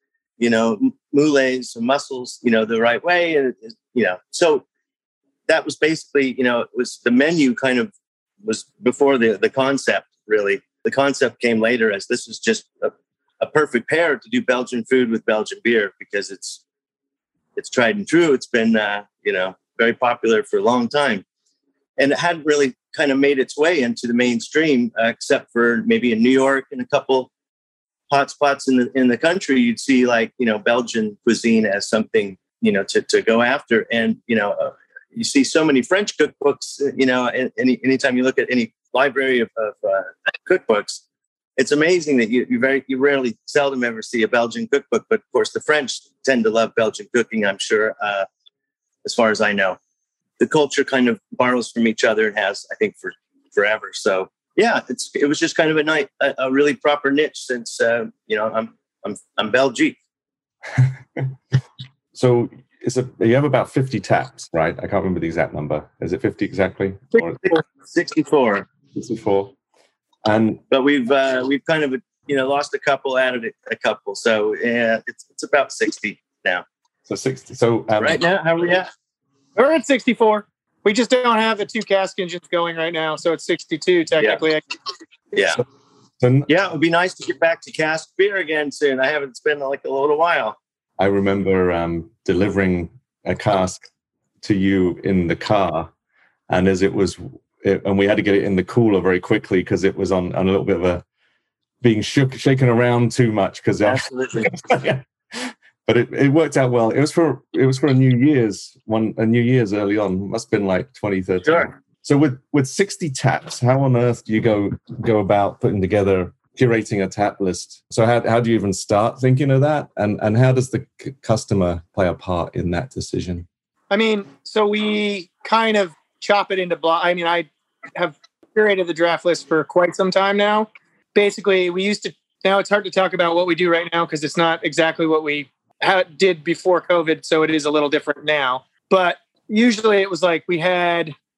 you know moulets and mussels you know the right way and you know so that was basically you know it was the menu kind of was before the the concept really the concept came later as this is just a, a perfect pair to do belgian food with belgian beer because it's it's tried and true it's been uh, you know very popular for a long time. And it hadn't really kind of made its way into the mainstream, uh, except for maybe in New York and a couple hot spots in the in the country. You'd see like you know Belgian cuisine as something you know to to go after, and you know uh, you see so many French cookbooks. Uh, you know, any anytime you look at any library of, of uh, cookbooks, it's amazing that you, you very you rarely seldom ever see a Belgian cookbook. But of course, the French tend to love Belgian cooking. I'm sure. Uh, as far as I know. The culture kind of borrows from each other and has, I think, for forever. So yeah, it's it was just kind of a night, a, a really proper niche since uh, you know I'm I'm I'm Belgique. so is it you have about 50 taps, right? I can't remember the exact number. Is it 50 exactly? 64. 64. 64. And but we've uh, we've kind of you know lost a couple, added a couple. So yeah, it's it's about 60 now. So 60. So um, right now, how are we at? We're at 64. We just don't have the two cask engines going right now, so it's 62 technically. Yeah. yeah. So, so, yeah, it would be nice to get back to cask beer again soon. I haven't spent like a little while. I remember um, delivering a cask to you in the car, and as it was, it, and we had to get it in the cooler very quickly because it was on, on a little bit of a being shook, shaken around too much because absolutely but it, it worked out well. It was for it was for a New Year's one a New Year's early on. It must have been like 2013. Sure. So with with 60 taps, how on earth do you go go about putting together curating a tap list? So how how do you even start thinking of that? And and how does the c- customer play a part in that decision? I mean, so we kind of chop it into block. I mean, I have curated the draft list for quite some time now. Basically, we used to now it's hard to talk about what we do right now because it's not exactly what we did before COVID, so it is a little different now. But usually it was like we had